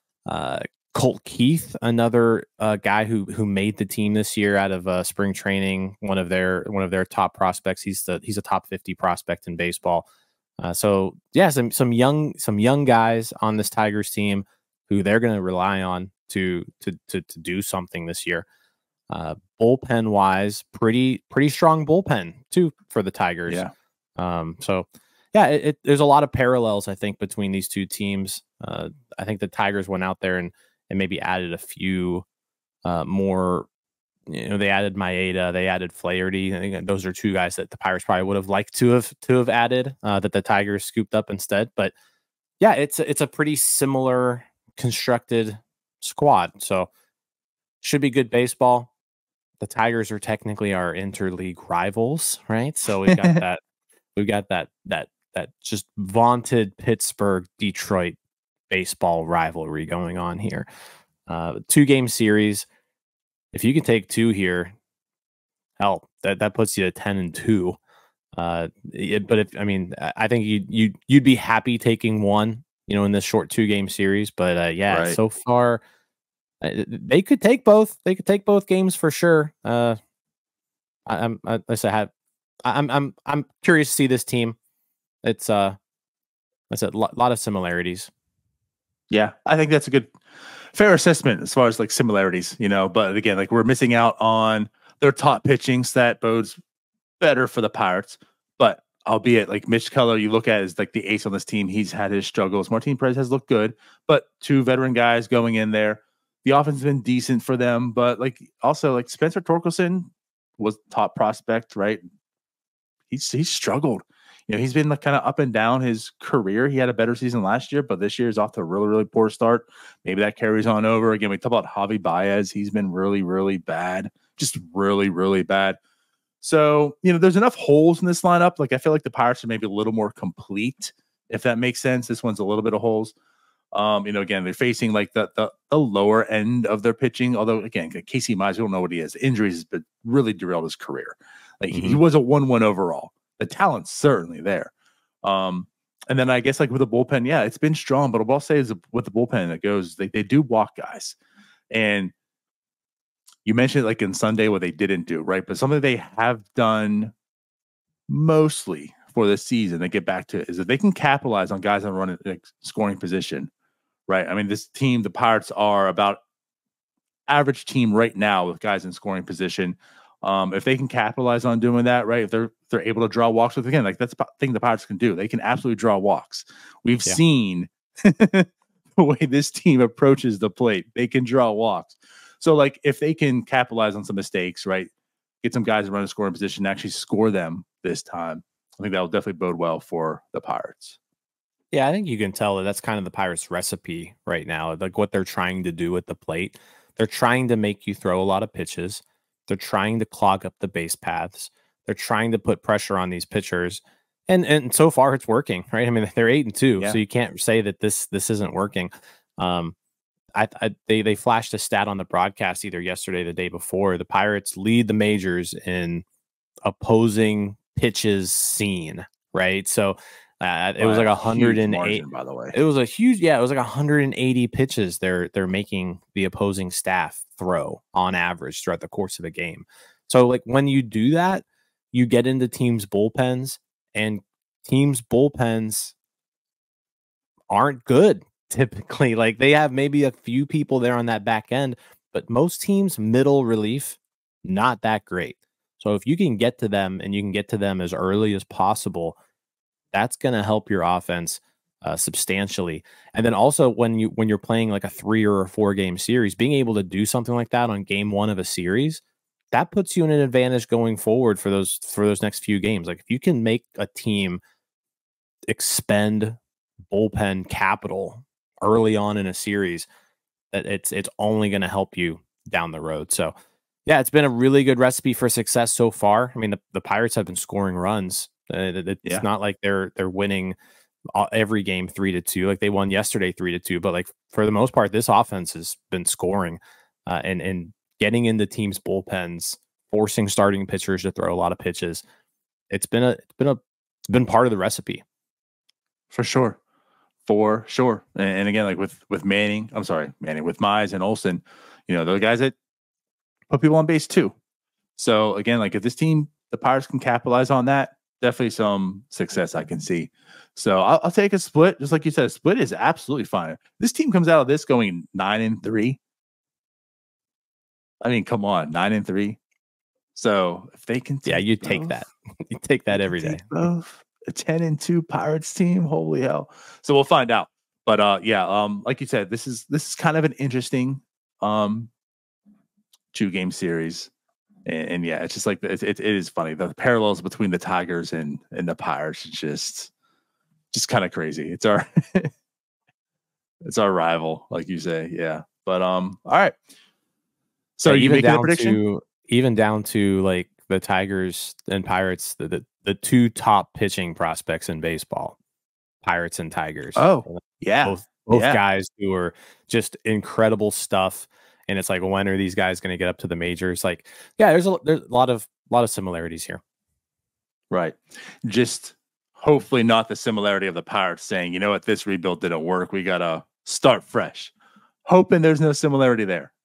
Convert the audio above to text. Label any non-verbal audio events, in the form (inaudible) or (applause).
uh, Colt Keith, another uh, guy who who made the team this year out of uh, spring training, one of their one of their top prospects. He's the he's a top fifty prospect in baseball. Uh, so yeah, some some young some young guys on this Tigers team who they're going to rely on to to to to do something this year. Uh, bullpen wise, pretty pretty strong bullpen too for the Tigers. Yeah. Um, so yeah, it, it, there's a lot of parallels I think between these two teams. Uh, I think the Tigers went out there and and maybe added a few uh, more. You know, they added Maeda, they added Flaherty. I think those are two guys that the Pirates probably would have liked to have to have added uh, that the Tigers scooped up instead. But yeah, it's a, it's a pretty similar constructed squad, so should be good baseball. The Tigers are technically our interleague rivals, right? So we've got (laughs) that, we've got that that that just vaunted Pittsburgh Detroit baseball rivalry going on here. Uh, two game series. If you can take two here, hell, that, that puts you at 10 and two. Uh, it- but if, I mean, I- think you, you, you'd be happy taking one, you know, in this short two game series. But, uh, yeah, Right. so far, uh, they could take both. They could take both games for sure. Uh, I, I'm, I, I have, I'm, I'm, I'm curious to see this team. It's, uh, that's a lot, lot of similarities. Yeah, I think that's a good, fair assessment as far as like similarities, you know. But again, like we're missing out on their top pitching, so that bodes better for the Pirates. But albeit like Mitch Keller, you look at as like the ace on this team, he's had his struggles. Martin Perez has looked good, but two veteran guys going in there. The offense has been decent for them, but like also like Spencer Torkelson was top prospect, right? He's he's struggled. You know, he's been like kind of up and down his career. He had a better season last year, but this year is off to a really, really poor start. Maybe that carries on over. Again, we talk about Javy Baez. He's been really, really bad. Just really, really bad. So, you know, there's enough holes in this lineup. Like, I feel like the Pirates are maybe a little more complete, if that makes sense. This one's a little bit of holes. Um, you know, again, they're facing like the, the, the lower end of their pitching. Although again, Casey Mize, we don't know what he is. Injuries has been really derailed his career. Like mm-hmm. he was a one-one overall. The talent's certainly there. Um, and then I guess like with the bullpen, yeah, it's been strong. But what I'll say is with the bullpen, it goes they they do walk guys, and you mentioned like in Sunday what they didn't do right, but something they have done mostly for this season. They get back to is that they can capitalize on guys that run in like, scoring position, right? I mean, this team, the Pirates are about average team right now with guys in scoring position. Um, if they can capitalize on doing that, right? If they're they're able to draw walks with again, like that's the thing the Pirates can do. They can absolutely draw walks. We've yeah. seen (laughs) the way this team approaches the plate. They can draw walks. So, like, if they can capitalize on some mistakes, right? Get some guys in run a scoring position, and actually score them this time. I think that will definitely bode well for the Pirates. Yeah, I think you can tell that that's kind of the Pirates' recipe right now. Like what they're trying to do at the plate. They're trying to make you throw a lot of pitches. They're trying to clog up the base paths. They're trying to put pressure on these pitchers. And and so far it's working, (laughs) right? I mean, they're eight and two, yeah. so you can't say that this this isn't working. Um, I, I, they they flashed a stat on the broadcast either yesterday or the day before. The Pirates lead the majors in opposing pitches seen, right? So uh, it was like 108 by the way. It was a huge yeah, it was like 180 pitches they're they're making the opposing staff throw on average throughout the course of a game. So like when you do that, you get into teams bullpens and teams bullpens aren't good (laughs) typically. Like they have maybe a few people there on that back end, but most teams middle relief not that great. So if you can get to them and you can get to them as early as possible, that's going to help your offense uh, substantially. And then also when you when you're playing like a three or a four game series, being able to do something like that on game one of a series, that puts you in an advantage going forward for those for those next few games. Like if you can make a team expend bullpen capital early on in a series, that it's it's only going to help you down the road. So yeah, it's been a really good recipe for success so far. I mean, the, the Pirates have been scoring runs it's yeah. not like they're they're winning every game three to two. Like they won yesterday three to two, but like for the most part, this offense has been scoring uh, and and getting into teams' bullpens, forcing starting pitchers to throw a lot of pitches. It's been a it's been a it's been part of the recipe for sure, for sure. And, and again, like with with Manning, I'm sorry, Manning with Mize and Olson, you know, those guys that put people on base too. So again, like if this team, the Pirates can capitalize on that, definitely some success I can see. So I'll, I'll, take a split, just like you said. A split is absolutely fine. This team comes out of this going nine and three. I mean, come on, nine and three. So if they can, yeah, you take that. (laughs) you take that every day. Both a ten and two Pirates team. Holy hell! So we'll find out. But uh, yeah, um, like you said, this is this is kind of an interesting um two game series and, and yeah, it's just like it, it, it is funny. The parallels between the Tigers and and the Pirates is just just kind of crazy. It's our (laughs) it's our rival, like you say. Yeah. But um, all right. So yeah, you make a prediction? To, even down to like the Tigers and Pirates, the, the the two top pitching prospects in baseball, Pirates and Tigers. Oh, yeah. Both both yeah. guys who are just incredible stuff and it's like when are these guys going to get up to the majors? Like yeah there's a there's a lot of a lot of similarities here. Right. Just hopefully not the similarity of the pirates saying you know what? This rebuild didn't work. We gotta start fresh. Hoping there's no similarity there